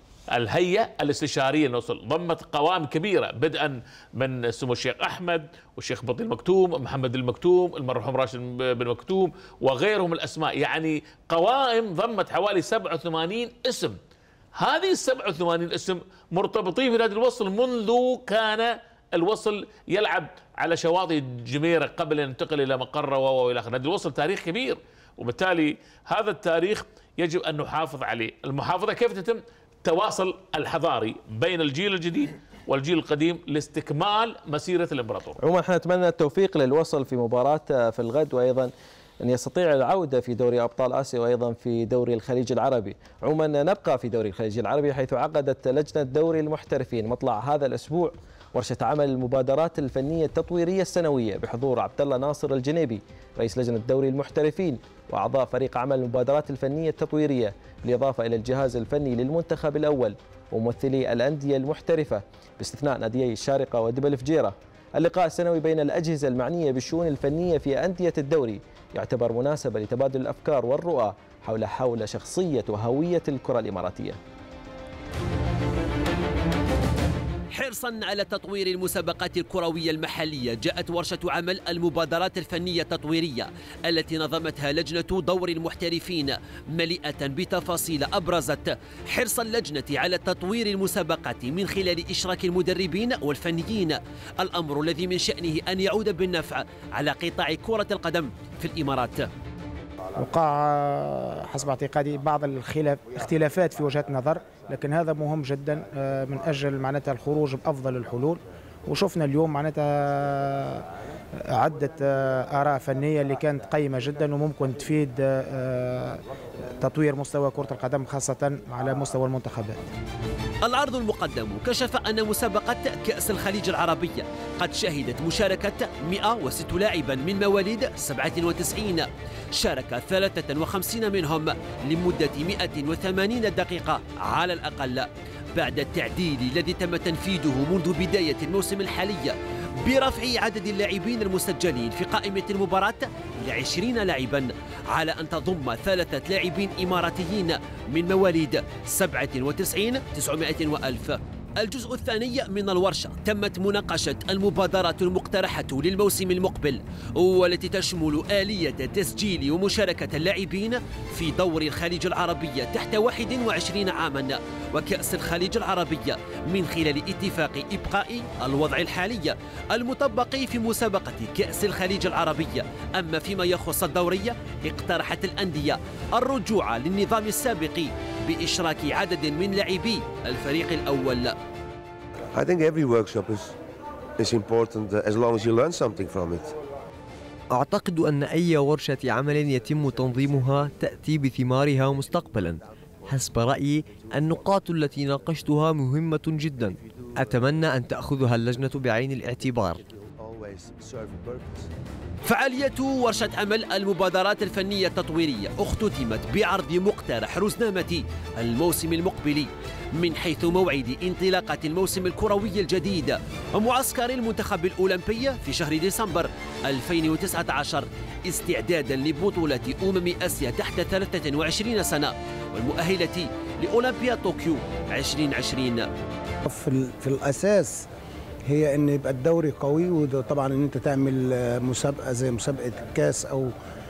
الهيئة الاستشارية الوصل ضمت قوائم كبيرة بدءا من سمو الشيخ أحمد والشيخ بطي المكتوم محمد المكتوم المرحوم راشد بن مكتوم وغيرهم الأسماء. يعني قوائم ضمت حوالي 87 اسم. هذه ال 87 اسم مرتبطين بنادي الوصل منذ كان الوصل يلعب على شواطئ جميرة قبل أن ينتقل إلى مقرة والى آخره. نادي الوصل تاريخ كبير وبالتالي هذا التاريخ يجب أن نحافظ عليه. المحافظة كيف تتم؟ التواصل الحضاري بين الجيل الجديد والجيل القديم لاستكمال مسيرة الإمبراطور. عموما إحنا نتمنى التوفيق للوصل في مباراته في الغد وأيضا أن يستطيع العودة في دوري أبطال آسيا وأيضا في دوري الخليج العربي، عموما نبقى في دوري الخليج العربي حيث عقدت لجنة دوري المحترفين مطلع هذا الأسبوع ورشة عمل المبادرات الفنية التطويرية السنوية بحضور عبد الله ناصر الجنيبي رئيس لجنة دوري المحترفين وأعضاء فريق عمل المبادرات الفنية التطويرية بالإضافة إلى الجهاز الفني للمنتخب الأول وممثلي الأندية المحترفة باستثناء ناديي الشارقه ودبل فجيره اللقاء السنوي بين الأجهزة المعنية بالشؤون الفنية في أندية الدوري يعتبر مناسبة لتبادل الأفكار والرؤى حول حول شخصية وهوية الكرة الإماراتية. حرصا على تطوير المسابقات الكروية المحلية جاءت ورشة عمل المبادرات الفنية التطويرية التي نظمتها لجنة دور المحترفين مليئة بتفاصيل أبرزت حرص اللجنة على تطوير المسابقات من خلال إشراك المدربين والفنيين. الأمر الذي من شأنه أن يعود بالنفع على قطاع كرة القدم في الإمارات. وقع حسب اعتقادي بعض الخلاف اختلافات في وجهات النظر لكن هذا مهم جدا آه، من أجل معناتها الخروج بأفضل الحلول. وشفنا اليوم معناتها عدة آه، آراء فنية اللي كانت قيمة جدا وممكن تفيد آه، تطوير مستوى كرة القدم خاصة على مستوى المنتخبات. العرض المقدم كشف أن مسابقة كأس الخليج العربية قد شهدت مشاركة 106 لاعبا من مواليد 97 شارك 53 منهم لمدة 180 دقيقة على الأقل. بعد التعديل الذي تم تنفيذه منذ بداية الموسم الحالي برفع عدد اللاعبين المسجلين في قائمة المباراة إلى 20 لاعبا على أن تضم ثلاثة لاعبين إماراتيين من مواليد 97 900 وألف. الجزء الثاني من الورشة. تمت مناقشة المبادرات المقترحة للموسم المقبل والتي تشمل آلية تسجيل ومشاركة اللاعبين في دور الخليج العربية تحت 21 عاما وكأس الخليج العربية من خلال اتفاق إبقاء الوضع الحالي المطبق في مسابقة كأس الخليج العربية أما فيما يخص الدورية اقترحت الأندية الرجوع للنظام السابق بإشراك عدد من لاعبي الفريق الأول. I think every workshop is, is important as long as you learn something from it. أعتقد أن أي ورشة عمل يتم تنظيمها تأتي بثمارها مستقبلا. حسب رأيي النقاط التي ناقشتها مهمة جدا. أتمنى أن تأخذها اللجنة بعين الاعتبار. فعالية ورشة عمل المبادرات الفنية التطويرية. اختتمت بعرض مقترح رزنامة الموسم المقبل من حيث موعد انطلاقة الموسم الكروي الجديد ومعسكر المنتخب الأولمبي في شهر ديسمبر 2019 استعدادا لبطولة أمم آسيا تحت 23 سنة والمؤهلة لأولمبيا طوكيو 2020 في, في الأساس هي إن يبقى الدوري قوي وده طبعا إن أنت تعمل مسابقة زي مسابقة الكاس أو